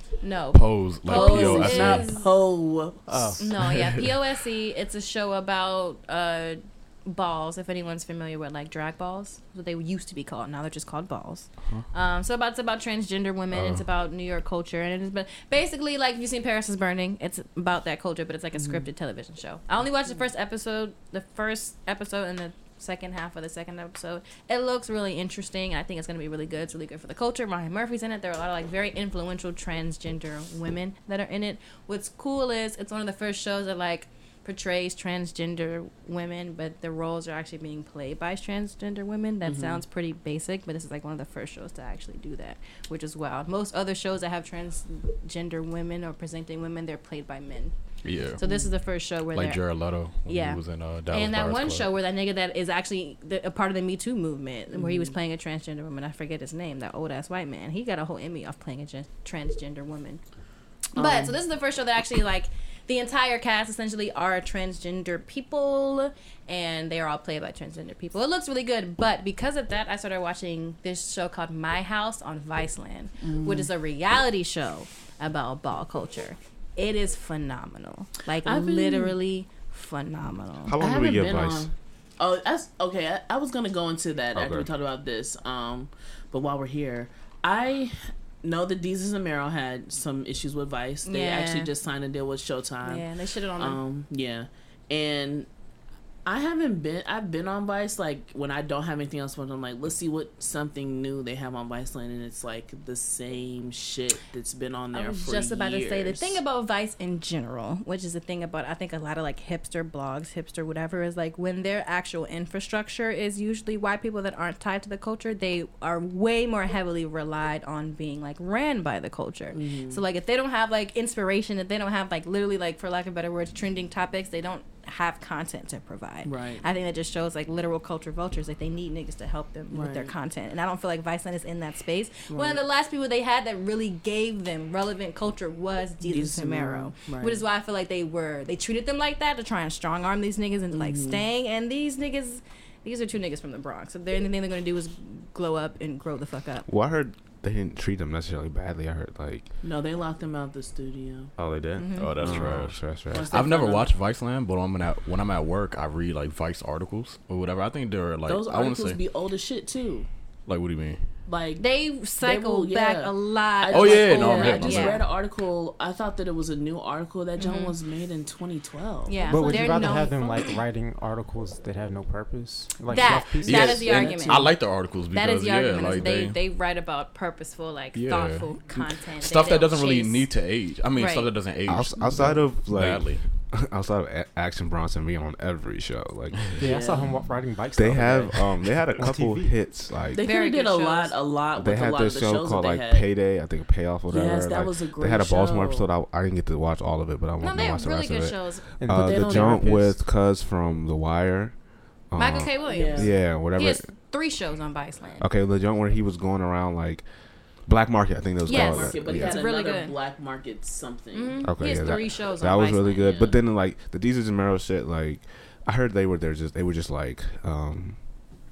No. Pose like Pose P O S is- E. Not Poe. Oh. No, yeah, POSE. It's a show about uh, balls. If anyone's familiar with like drag balls, what they used to be called. Now they're just called balls. Um, so about it's about transgender women. It's Oh. about New York culture, and it's but basically like if you've seen Paris is Burning, it's about that culture, but it's like a scripted television show. I only watched the first episode, the first episode, and the second half of the second episode. It looks really interesting. I think it's gonna be really good. It's really good for the culture. Ryan Murphy's in it. There are a lot of like very influential transgender women that are in it. What's cool is it's one of the first shows that like portrays transgender women, but the roles are actually being played by transgender women. That mm-hmm. sounds pretty basic, but this is like one of the first shows to actually do that, which is wild. Most other shows that have transgender women or presenting women, they're played by men. Yeah. So this is the first show where like Jared Leto Yeah. was in uh, Dallas and that Buyers one Club. show where that nigga that is actually the, a part of the Me Too movement, where he was mm-hmm. playing a transgender woman. I forget his name. That old ass white man. He got a whole Emmy off playing a gen- transgender woman. But so um, this is the first show that actually like the entire cast essentially are transgender people, and they are all played by transgender people. It looks really good, but because of that, I started watching this show called My House on Viceland, which mm. is a reality show about ball culture. It is phenomenal, like I've been- literally phenomenal. How I long do haven't we give been Vice? on. Oh, that's okay. I, I was gonna go into that after we Okay. talked about this. Um, but while we're here, I know that Desus and Mero had some issues with Vice. They Yeah. actually just signed a deal with Showtime. yeah, they shitted on them. Um, yeah, and I haven't been. I've been on Vice like when I don't have anything else. When I'm like, let's see what something new they have on Viceland, and it's like the same shit that's been on there I was for just about to say the thing about Vice in general, which is the thing about I think a lot of like hipster blogs, hipster whatever, is like when their actual infrastructure is usually white people that aren't tied to the culture, they are way more heavily relied on being like ran by the culture. Mm-hmm. So like if they don't have like inspiration, if they don't have like literally like for lack of better words, trending topics, they don't have content to provide. Right. I think that just shows like literal culture vultures. Like they need niggas to help them with their content, and I don't feel like Viceland is in that space. One of the last people they had that really gave them relevant culture was Jesus Jesus Samaro, Samaro, which is why I feel like they were they treated them like that to try and strong arm these niggas into like Mm-hmm. staying. And these niggas, these are two niggas from the Bronx. So they're anything they're gonna do is glow up and grow the fuck up. Well, I heard they didn't treat them necessarily badly. I heard like, No, they locked them out the studio. oh, they did. Mhm. Oh, that's Oh, trash. trash, trash. Once I've never watched Vice watched Viceland, but when I'm at when I'm at work, I read like Vice articles or whatever. I think they're like Those I want to articles say be old as shit too. Like what do you mean? like They cycle will, back yeah. a lot. Oh, of yeah, old- no, I yeah, just yeah. read an article. I thought that it was a new article. That John Mhm. was made in 2012. Yeah. But would They're you rather have them like writing articles that have no purpose, like That- fluff pieces? that Yeah, is the and argument. I like the articles because That is the yeah, argument. like they, they, they write about purposeful, like Yeah. thoughtful content. stuff they that don't doesn't really need to age. I mean, Right. stuff that doesn't age outside of like badly. outside of A- Action Bronson being on every show, like Yeah, I saw him wa- riding bikes. they have day. um they had a couple hits like They they, could Very did good a lot, shows. a lot with a had lot their of the show shows called like had. Payday, I think Payoff, or whatever. Yes, that like, was a great. They had a Baltimore show. episode. I, I didn't get to watch all of it, but I No, want they to have watch the really rest good of it. shows. And Uh, the jump with Cuz from The Wire. Uh, Michael K. Williams. Yeah. Yeah, whatever. He has three shows on Viceland. Okay, the jump where he was going around like Black Market, I think that was Yes. called. Market, but he yeah. had It's really another good. black market something. Mhm. Okay, he has yeah, that- three shows that on was really good. yeah. But then like the Desus and Mero shit, like I heard they were there just they were just like um